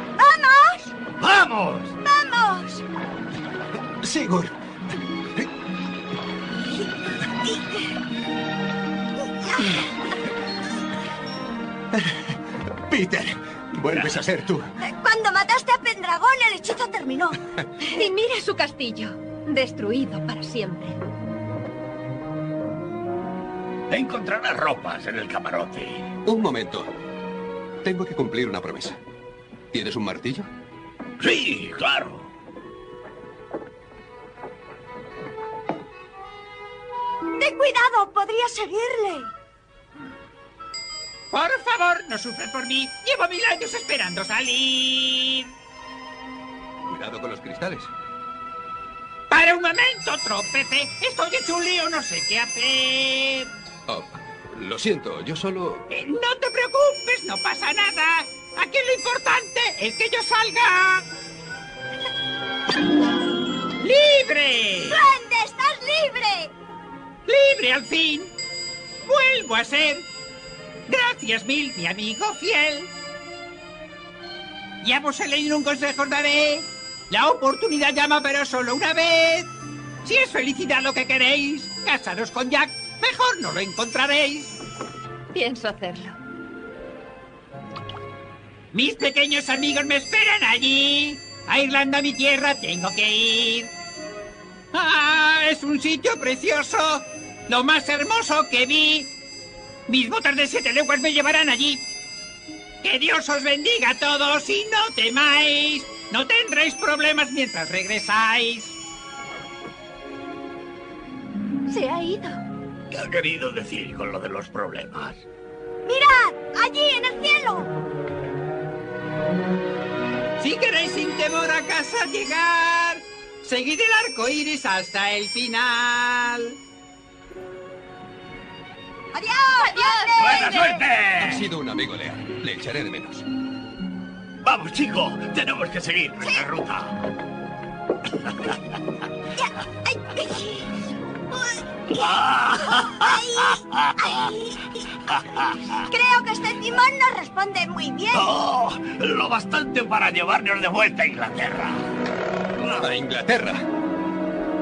¡Vamos! ¡Vamos! ¡Vamos! Sigurd. Peter, vuelves a ser tú. Cuando mataste a Pendragón, el hechizo terminó. Y mira su castillo, destruido para siempre. Encontrarás ropas en el camarote. Un momento. Tengo que cumplir una promesa. ¿Tienes un martillo? Sí, claro. Ten cuidado, podría seguirle. Por favor, no sufre por mí. Llevo mil años esperando salir. Cuidado con los cristales. Para un momento, tropecé. Estoy hecho un lío, no sé qué hacer. Oh, lo siento, yo solo... Eh, no te preocupes, no pasa nada. Aquí lo importante es que yo salga. ¡Libre! ¡Duende, estás libre! ¡Libre al fin! ¡Vuelvo a ser! Gracias mil, mi amigo fiel. Ya vos he leído un consejo os daré. La oportunidad llama, pero solo una vez. Si es felicidad lo que queréis, casaros con Jack. Mejor no lo encontraréis. Pienso hacerlo. Mis pequeños amigos me esperan allí. A Irlanda, mi tierra, tengo que ir. ¡Ah! Es un sitio precioso. Lo más hermoso que vi. Mis botas de siete leguas me llevarán allí. Que Dios os bendiga a todos y no temáis. No tendréis problemas mientras regresáis. Se ha ido. ¿Qué ha querido decir con lo de los problemas? ¡Mirad! ¡Allí, en el cielo! Si queréis sin temor a casa llegar, seguid el arco iris hasta el final. ¡Adiós! ¡Adiós! ¡Buena suerte! Ha sido un amigo leal. Le echaré de menos. Vamos, chico. Tenemos que seguir nuestra ruta. Creo que este timón nos responde muy bien. Oh, lo bastante para llevarnos de vuelta a Inglaterra. A Inglaterra.